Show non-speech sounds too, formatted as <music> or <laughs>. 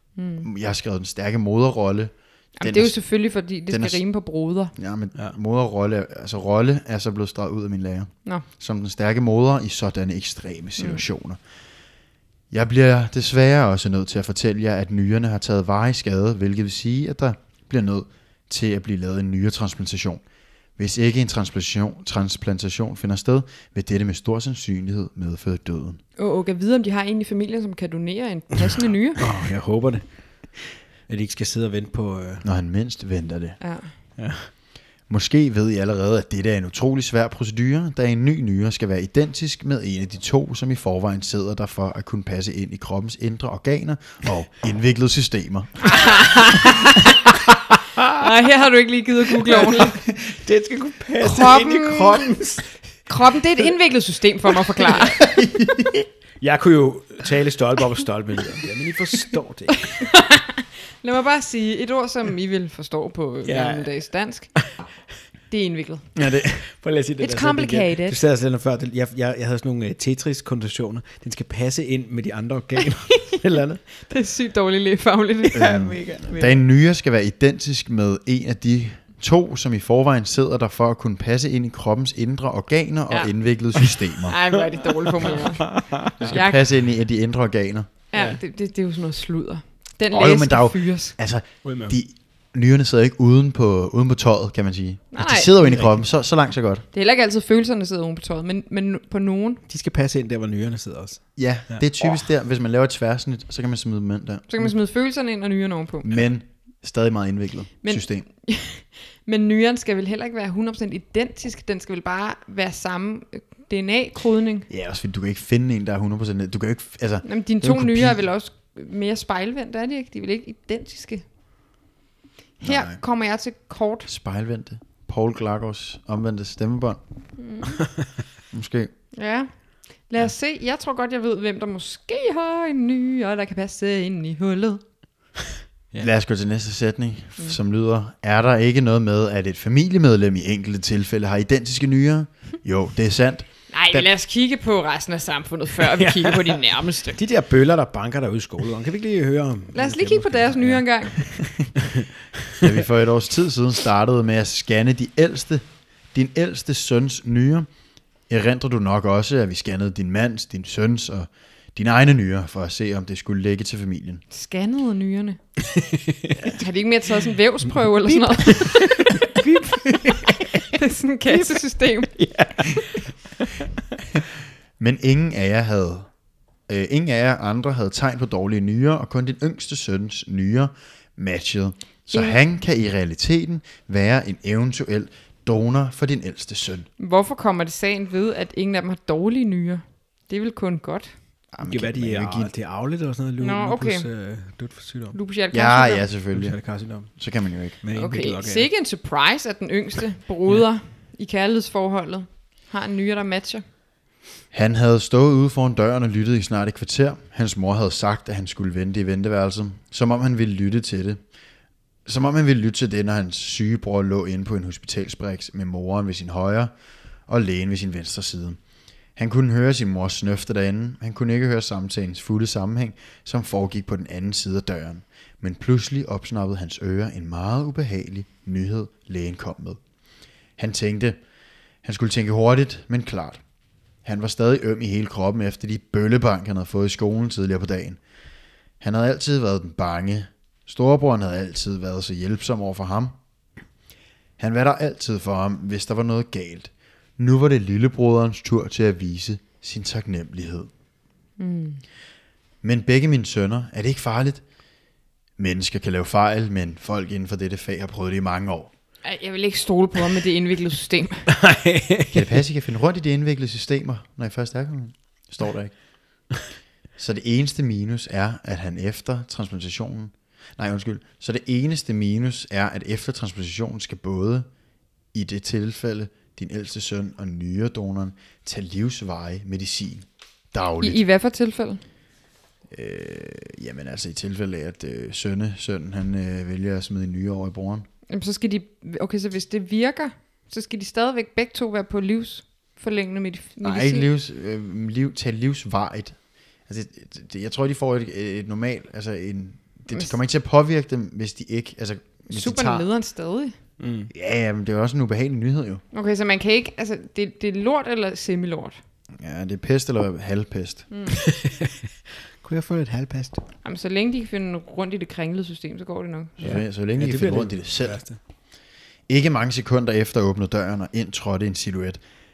Mm. Jeg har skrevet den stærke moderrolle. Jamen, det er jo er- selvfølgelig, fordi det den er skal s- rime på broder. Ja, men ja. moderrolle, er- altså rolle er så blevet streget ud af min lærer. Nå, Som den stærke moder i sådanne ekstreme situationer. Mm. Jeg bliver desværre også nødt til at fortælle jer, at nyrerne har taget varig skade, hvilket vil sige, at der bliver nødt til at blive lavet en nyretransplantation. Hvis ikke en transplantation, transplantation finder sted, vil dette med stor sandsynlighed medføre døden. og og kan vide, om de har en i familien, som kan donere en passende nyre. Åh, oh, jeg håber det. At de ikke skal sidde og vente på... Øh... Når han mindst venter det. Ja. Måske ved I allerede, at dette er en utrolig svær procedure, da en ny nyre skal være identisk med en af de to, som i forvejen sidder der for at kunne passe ind i kroppens indre organer og indviklede systemer. <laughs> Nej, her har du ikke lige givet at google ordentligt. Den skal kunne passe Kroppen. ind i kroppens. Kroppen, det er et indviklet system for mig at forklare. Jeg kunne jo tale stolpe op og stolpe ned. Jamen, I forstår det ikke. Lad mig bare sige et ord, som I vil forstå på Ja. ja. dags <laughs> dansk. Det er indviklet. Ja, det. Prøv lige at sige det It's der sætning igen. complicated. Du sagde selv noget før, det- jeg, jeg, jeg havde sådan nogle øh, Tetris-konditioner. Den skal passe ind med de andre <laughs> organer. eller andet. Det er sygt dårligt lægefagligt. <laughs> Ja, mega. Øhm, Da en nyre skal være identisk med en af de to, som i forvejen sidder der for at kunne passe ind i kroppens indre organer og Ja. indviklede <laughs> systemer. Ej, hvor er det dårligt <laughs> på mig. Jeg, Passe ind i de indre organer. ja, det, det, det, er jo sådan noget sludder. Den Åh, oh, jo, læge men skal der er jo- fyres. Altså, Ud med de, nyrerne sidder ikke uden på, uden på tøjet, kan man sige. Altså, Nej. de sidder jo inde i kroppen, så, så langt så godt. Det er heller ikke altid følelserne, der sidder oven på tøjet, men, men på nogen, De skal passe ind der, hvor nyrerne sidder også. Ja, det er typisk der, hvis man laver et tværsnit, så kan man smide dem ind der. så kan man smide følelserne ind og nyren ovenpå. Men stadig meget indviklet Men- system. Men nyren skal vel heller ikke være 100% identisk, den skal vel bare være samme øh, DNA-kodning. Ja, også fordi du kan ikke finde en, der er 100% ned. Du kan jo ikke, altså, Jamen, dine Det er jo to en kopi. nyrer er vel også mere spejlvendt, er de ikke? De er vel ikke identiske? Her Nej. Nej. kommer jeg til kort. spejlvendte. Paul Glagos omvendte stemmebånd. Mm. <laughs> Måske. Ja. Lad os se. Jeg tror godt, jeg ved, hvem der måske har en nyre, der kan passe ind i hullet. Ja. Lad os gå til næste sætning, mm. som lyder, er der ikke noget med, at et familiemedlem i enkelte tilfælde har identiske <laughs> nyrer? Jo, det er sandt. Nej, Den- lad os kigge på resten af samfundet, <laughs> før vi kigger på de nærmeste. De der bøller, der banker derude i skolegården, kan vi ikke lige høre om? Lad os lige kigge på deres nyre engang. Da vi for et års tid siden startede med at scanne de ældste, din ældste søns nyre, erindrer du nok også, at vi scannede din mands, din søns og dine egne nyre, for at se, om det skulle ligge til familien. <laughs> Scannede nyrerne. Har de ikke mere taget sådan en vævsprøve eller sådan noget? <laughs> <laughs> det er sådan et kassesystem. Men ingen af jer havde øh, ingen af jer andre havde tegn på dårlige nyrer, og kun din yngste søns nyrer matchede. Så Ingen- han kan i realiteten være en eventuel donor for din ældste søn. Hvorfor kommer det sagen ved, at ingen af dem har dårlige nyrer? Det er vel kun godt. Jamen, Det kan være, de man er, vil give- det er afligt eller sådan noget. Nå, Lu- okay. Lupus, øh, dødt for sygdom. Lupus Jalkan. Ja, ja, selvfølgelig. Lupus karsygdom. Så kan man jo ikke. Okay, sikke en surprise, at den yngste broder i kærlighedsforholdet har en nyere, der matcher. Han havde stået ude foran døren og lyttet i snart et kvarter. Hans mor havde sagt, at han skulle vente i venteværelset, som om han ville lytte til det. Som om han ville lytte til det, når hans syge bror lå inde på en hospitalsbriks med moren ved sin højre og lægen ved sin venstre side. Han kunne høre sin mors snøfte derinde. Han kunne ikke høre samtalens fulde sammenhæng, som foregik på den anden side af døren. Men pludselig opsnappede hans ører en meget ubehagelig nyhed, lægen kom med. Han tænkte, han skulle tænke hurtigt, men klart. Han var stadig øm i hele kroppen efter de bøllebank, han havde fået i skolen tidligere på dagen. Han havde altid været den bange. Storebroren havde altid været så hjælpsom over for ham. Han var der altid for ham, hvis der var noget galt. Nu var det lillebroderens tur til at vise sin taknemmelighed. Mm. Men begge mine sønner, er det ikke farligt? Mennesker kan lave fejl, men folk inden for dette fag har prøvet det i mange år. Ej, Jeg vil ikke stole på ham med det indviklede system. Kan det passe, I kan finde rundt i de indviklede systemer, når I først er kommet? Står der ikke. Så det eneste minus er, at han efter transplantationen... Nej, undskyld. Så det eneste minus er, at efter transplantationen skal både i det tilfælde din ældste søn og nyredonoren tage livsveje medicin dagligt. I, I hvad for tilfælde? Øh, jamen altså i tilfælde af, at øh, sønne, sønnen, han øh, vælger at smide en nyre over i broren. Jamen, så skal de, okay, så hvis det virker, så skal de stadigvæk begge to være på livsforlængende medif- medicin. Nej, ikke livs, øh, liv, tage livsvaret. Altså, det, det, jeg tror, de får et, et normalt, altså en, det, det kommer ikke til at påvirke dem, hvis de ikke, altså, hvis Super de tager, nederen stadig. Ja, ja, men det er jo også en ubehagelig nyhed jo. Okay, så man kan ikke, altså, det, det er lort eller semilort. Ja, det er pest eller halvpest. Mm. Kunne jeg få et halvpast? Jamen, så længe de kan finde rundt i det kringlede system, så går det nok. Så, så længe ja, de kan finde rundt i det selv. værste. Ikke mange sekunder efter åbnede døren, og ind trådte en silhuet.